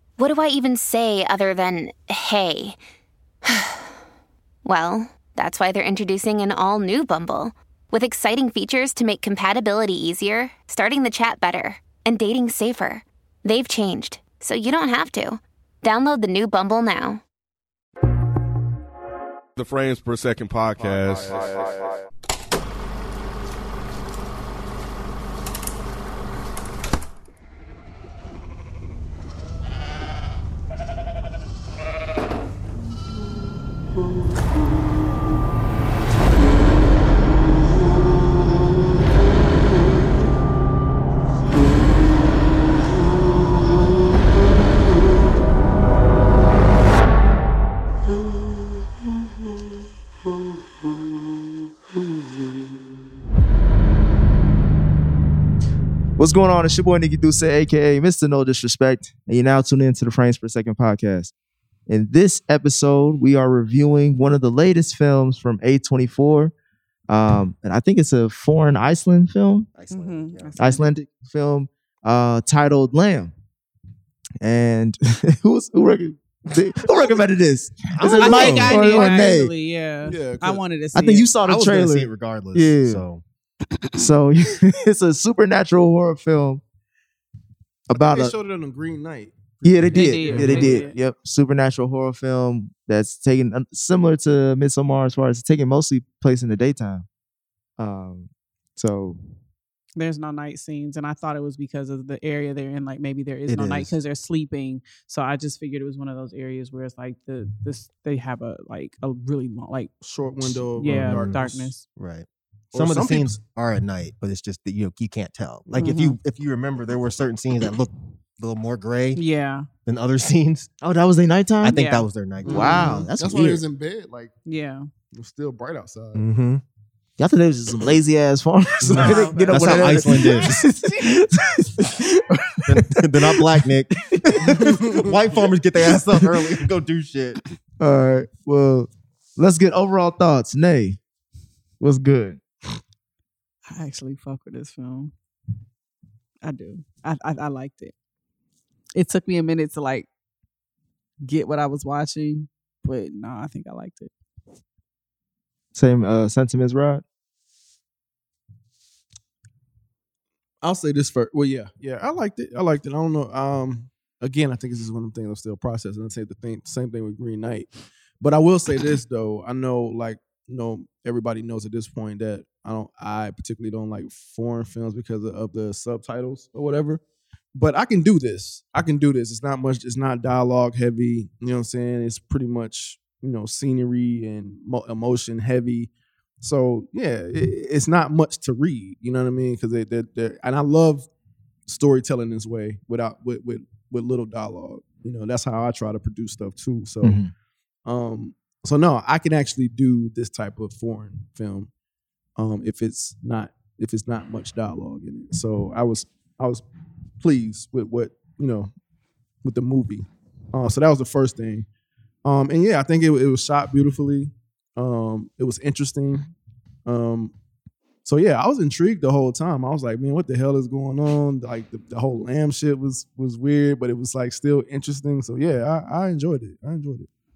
what do I even say other than hey? well, that's why they're introducing an all new Bumble with exciting features to make compatibility easier, starting the chat better, and dating safer. They've changed, so you don't have to. Download the new Bumble now. the Frames Per Second podcast. What's going on? It's your boy Nikki Duce, aka Mr. No Disrespect, and you're now tuned in to the Frames Per Second podcast. In this episode, we are reviewing one of the latest films from A24, um, and I think it's a foreign Iceland film, Iceland, Mhm. Icelandic film uh, titled "Lamb." And who's who, rec- who recommended this? Is it I Mike think I or, did, or Nate? actually, yeah. Yeah, I wanted to see I think you it. saw I the was gonna trailer. see it regardless. Yeah. So So it's a supernatural horror film about a, showed it on a Green Knight. Yeah, they They did. did. Yeah, they, They did. did. Yep. Supernatural horror film that's taken uh, similar to Midsommar as far as it's taking mostly place in the daytime. Um, so there's no night scenes, and I thought it was because of the area they're in. Like maybe there is It no night is. because they're sleeping. So I just figured it was one of those areas where it's like the this they have a like a really long like Short window. of uh, yeah darkness. darkness. Right. Or some of the some people- scenes are at night, but it's just that you you can't tell. Like Mm-hmm. if you if you remember, there were certain scenes that looked a little more gray Yeah, than other scenes. oh, that was their nighttime. I think Yeah. that was their night. wow, that's, That's, why weird. he was in bed. Like yeah. it was still bright outside. Mm, Mm-hmm. Y'all thought they was just some lazy ass farmers. Like, they get up That's when how they- Iceland They're not black, Nick. White farmers get their ass up early and go do shit. All right. Well, let's get overall thoughts. Nay, what's good? I actually fuck with this film. I do. I, I I liked it. It took me a minute to like get what I was watching, but no, I think I liked it. Same uh, sentiments, Rod. I'll say this first. Well, yeah, yeah, I liked it. I liked it. I don't know. Um, again, I think this is one of the things I'm still processing. I say the thing, same thing with Green Knight, but I will say this though. I know, like, you know, everybody knows at this point that I don't. I particularly don't like foreign films because of, of the subtitles or whatever. But I can do this. I can do this. It's not much. It's not dialogue heavy. You know what I'm saying? It's pretty much you know scenery and mo- emotion heavy. So yeah, it, it's not much to read. You know what I mean? Because they, they, they, and I love storytelling this way without with with with little dialogue. You know, that's how I try to produce stuff too. So, Mm-hmm. Mhm. um, so no, I can actually do this type of foreign film, um, if it's not if it's not much dialogue in it. So I was I was pleased with what you know with the movie. Uh, so that was the first thing. Um, and yeah, I think it, it was shot beautifully. Um, it was interesting. Um, so yeah, I was intrigued the whole time. I was like, man, what the hell is going on? Like the, the whole lamb shit was was weird, but it was like still interesting. So yeah, I, I enjoyed it. I enjoyed it.